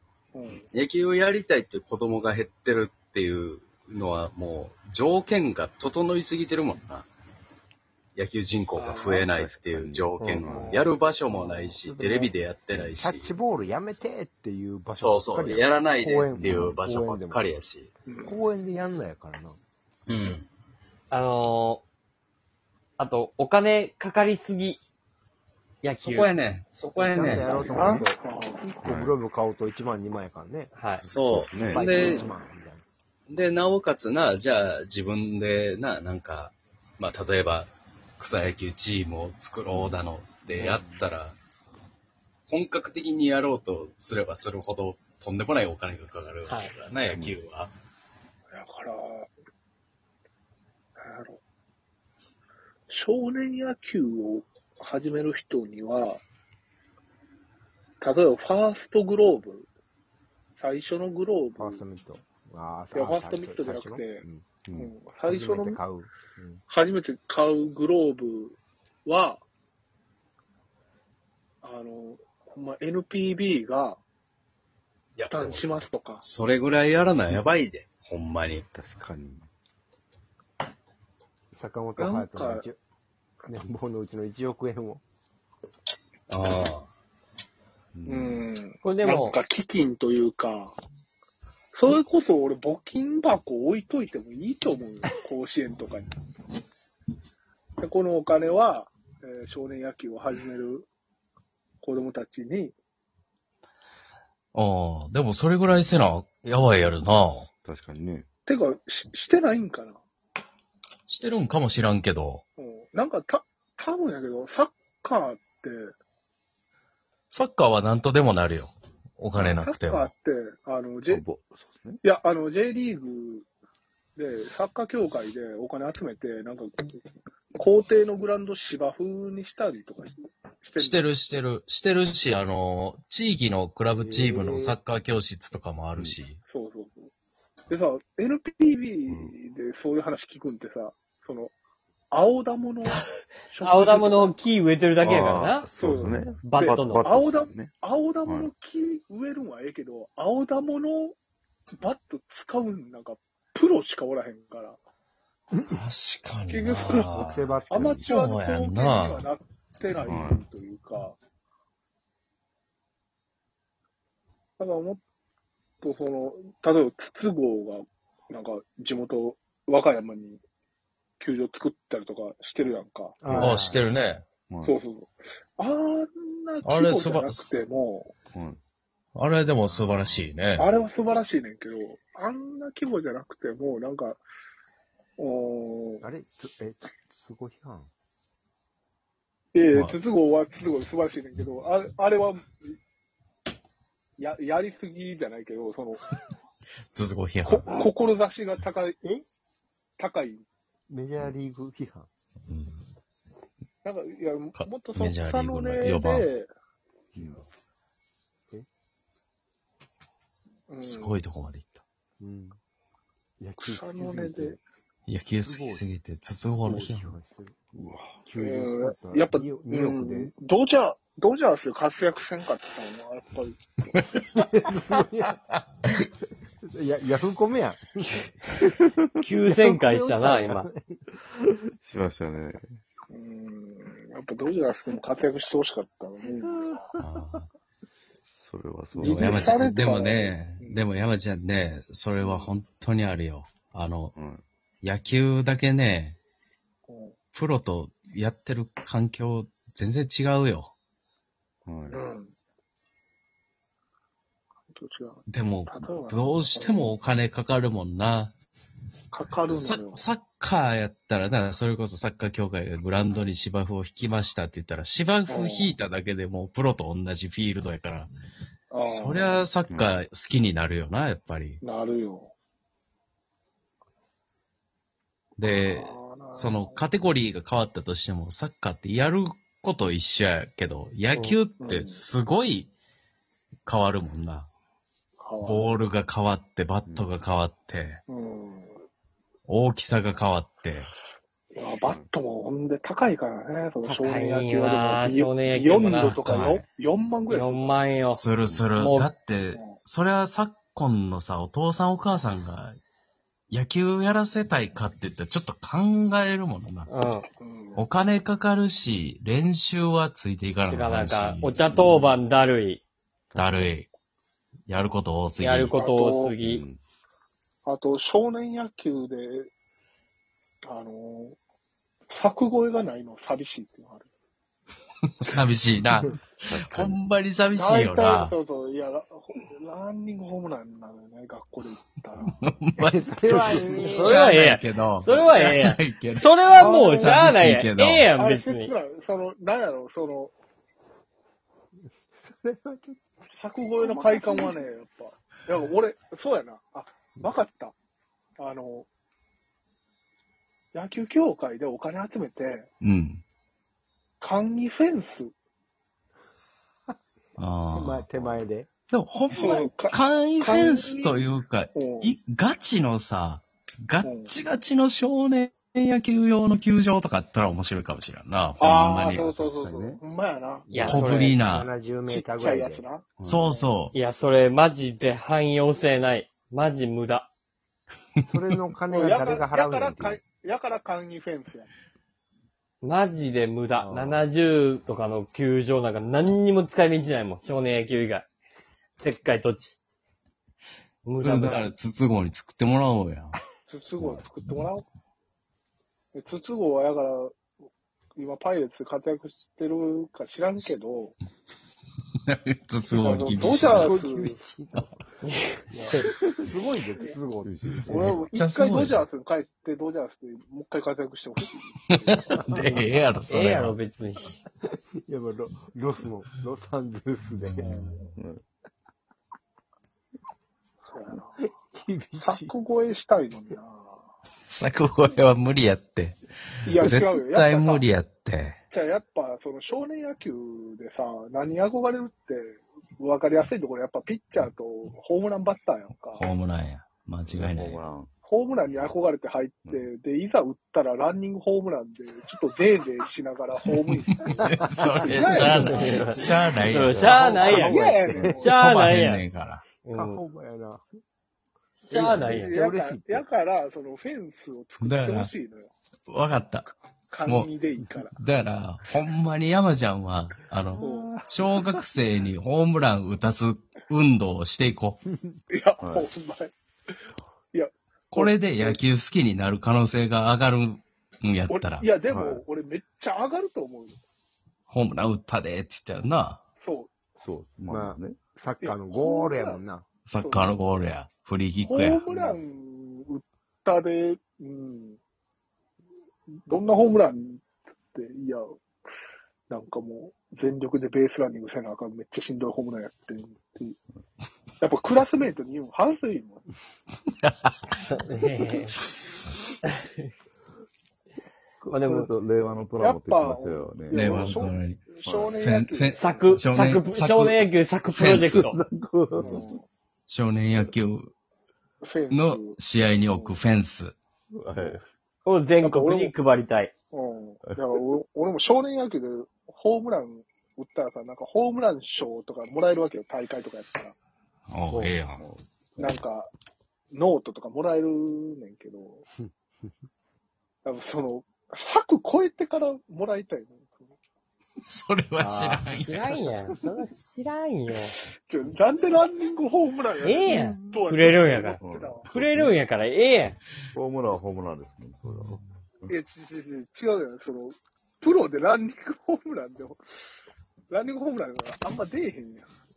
うん。野球をやりたいっていう子供が減ってるっていうのはもう条件が整いすぎてるもんな。野球人口が増えないっていう条件あー確かもにやる場所もないし、テレビでやってないキャッチし。ボールやめてっていう場そ所うそばっう、かりややらないでっていう場所ばっかりやし。公園でやんないからな。うん。あのー、あと、お金かかりすぎ。野そ球。こやね。そこやちゃんとねや。ろうとあ思ううと、1個グローブ買おうと1万2万やからね。はい。そう。ねバイクで1万みたいな。で、なおかつな、じゃあ自分でな、なんか、まあ、例えば、草野球チームを作ろうだのでやったら、本格的にやろうとすればするほど、とんでもないお金がかかるわけだからな、野球は。だから、なんやろ。少年野球を始める人には、例えばファーストグローブ、最初のグロファーーストブ、ミット。あいやファーストミットじゃなくてう。うんん最初初めての買う。初めて買うグローブは、あの、ほんま NPB がいや負担しますとか、それぐらいやらな、やばいで。ほんまに。確かに。坂本隼人の一年俸のうちの1億円を。あうう。ん、これでなんも、か基金というか、それこそ俺募金箱置いといてもいいと思うよ。甲子園とかに。でこのお金は、えー少年野球を始める子供たちに、あ。ああ、でもそれぐらいせな、やばいやるな。確かにね。てか、ししてないんかな。してるんかもしらんけど、うん、なんかた、多分やけど、サッカーって、サッカーはなんとでもなるよ。お金サッカーって、あの、J、ほいぼ。そうですね。や、あの、J リーグで、サッカー協会でお金集めて、なんか、校庭のグラウンド芝風にしたりとかししてしてるしてる。してるし、あの、地域のクラブチームのサッカー教室とかもあるし。そうそうそう。でさ、NPB でそういう話聞くんってさ、その、青玉の植物、青玉の木植えてるだけやからあーな。そうですね。バットの。バットですね。青玉の木植えるんはええけど、青玉のバット使うん、なんか、プロしかおらへんから、確かに結局その木製な。バット。アマチュアそのうや貢献んになはなってないというか、だからもっとその、例えば筒香が、なんか、地元、和歌山に球場作ったりとかしてるやんか。あ、してるね。うんそうそうそう。あんな規模じゃなくても、うんあれでも素晴らしいね。あれは素晴らしいねんけど、あんな規模じゃなくても、なんか、おーあれつえ、つご批判いやいまや、あ筒香は筒香で素晴らしいねんけど、ああれは、や、やりすぎじゃないけど、その、筒子批こ 判。、志が高い、え高い。メジャーリーグ批判。うんなんか、いや、もかっとそのメジャーリ草ーグのの根で、四番うんすごいとこまで行った。うん。野球草の根で、野球好きすぎて、筒子の批批判。判してる。うわ球場使ったら、やっぱニュニューヨークうでん、ドジャー、ドジャース活躍せんかったのな、やっぱり。 や、ヤフコメやん。急旋回したな、今。しましたね。うん、やっぱドジャースでも活躍してほしかったのに。あそれはそうーでだね。も山ちゃん、でもね、うんでも山ちゃんね、それは本当にあるよ。あの、うん。野球だけね、うんプロとやってる環境全然違うよ。はい。うん。本当違う。でも、例えばどうしてもお金かかるもんな。かかるサのよッ。サッカーやったらな、それこそサッカー協会がグラウンドに芝生を引きましたって言ったら、芝生引いただけでもうプロと同じフィールドやから、あーそりゃサッカー好きになるよな、やっぱり。なるよ。で、あーなるそのカテゴリーが変わったとしても、サッカーってやること一緒やけど、野球ってすごい変わるもんな。ボールが変わって、バットが変わって、うん。大きさが変わって。いや、バットもほんで高いからね、その少年野高い球わでも。少年野球もな4度とか高い 4, 四万ぐらい。 4万よ。するするも。うだって、それは昨今のさ、お父さんお母さんが野球やらせたいかって言ったらちょっと考えるものな。うん。うんお金かかるし、練習はついていかなてきかゃなんか、おし、茶当番だるい。だるい。やること多すぎやること多すぎ。あと、少年野球で、あのー、作越えがないの寂しいっていうのがある。寂しい な。ほんまに寂しいよ大体な。そうそう、いや、ラランニングホームランなのよね、学校で行ったら。ほんまにそれ は、えそれはええやん知らないけど。それはええや知んらないけどそれはもうしゃあない寂しやん。いけえどえやん、あれ、別切に。ない。その、なんやろ、その、それはちょっ作越えの快感はね、やっぱ。いや、俺、そうやな。あ、わかった。あの、野球協会でお金集めて、うん。簡易フェンス。と手あ前あ。手前で。でもほんまにそうか簡易フェンスというか、うんい、ガチのさ、ガッチガチの少年野球用の球場とかあったら面白いかもしれんな。ほんあまあ、に。そうそうそうそ確かにうね。ほんまやな。いや、小そぶれ。りいな。 70メちーっターぐちゃらいいやでつ。な。そうそう。や、それマジで汎用性ない。マジ無駄。それの金がやか誰が払やうねかんっらていかう。、やから簡易フェンスや。マジで無駄。あー70とかの球場なんか何にも使い道ないもん。少年野球以外。せっかい土地。無そ駄れ無だから駄。筒香に作ってもらおうや ん。筒香作ってもらおう。で筒香はやから、今パイレーツで活躍してるか知らんけど、筒香に厳しいどうしたな。らすごい厳しいなすごいです、すごい。俺はちゃ一すご回いドジャースに帰って、ドジャースでもう一回活躍してほしい。でええやろ、そええれやはろ、。別に。やっぱロロスの、ロサンゼルスで。そうやな。 厳しい。柵越えしたいのにな。作越えは無理やって。いや、違絶うよ。対無理やっやって。ぱさ。じゃあやっぱ、その少年野球でさ、何に憧れるって、分かりやすいところ、やっぱピッチャーとホームランバッターやんかホ。ームランや。ホ間違いなーいム。ラン。ホームランに憧れて入って、で、いざ打ったらランニングホームランで、ちょっとデーデーしながらホームイ ン。それ、しゃあない。しゃあないやうんろ。しゃあないやんいやいやいやしゃあな飛ばいへんやねん。んから。過うん保護やな。しゃあない やん。めっちゃ嬉しいってやから、そのフェンスを作ってほしいのよ。わかった。もう簡易でいいから。だから、ほんまに山ちゃんは、あの、そう小学生にホームラン打たす運動をしていこう。いや、ほんはいまに。これで野球好きになる可能性が上がるんやったら俺い、や、でも、はい俺めっちゃ上がると思うよ。ホームラン打ったでって言ったよな。そう。そう、まあね。サッカーのゴールやもんな。サッカーのゴールや、フリーキッホクや。ームラン打ったで、うん。どんなホームランって、いや、なんかもう、全力でベースランニングせなあかん、めっちゃしんどいホームランやってんっていう。やっぱクラスメイトに言うの、反省いもん。まあでもそれと令和のトラボって言ってましたよね。や令っぱ和のそれに。少年野球。フェンフ作、少作、年作少年野球作プロジェクト。うん少年野球フェンスの試合に置くフェン ス。はい。を全国に配りたい。うん。だから俺俺も少年野球でホームラン打ったらさ、なんかホームラン賞とかもらえるわけよ、大会とかやったら。おうええやん。なんか、ノートとかもらえるねんけど、多分その、柵超えてからもらいたいねそれは知らあー知んらやんやん。それは知らんよ。ちょなんでランニングホームランやええやんとは触れるんやから思ってたわ触れるんやからええやん。ホームランはホームランですもん、それは。いや、ちちち違うよ、その、プロでランニングホームランでも、ランニングホームランがあんま出えへんやん。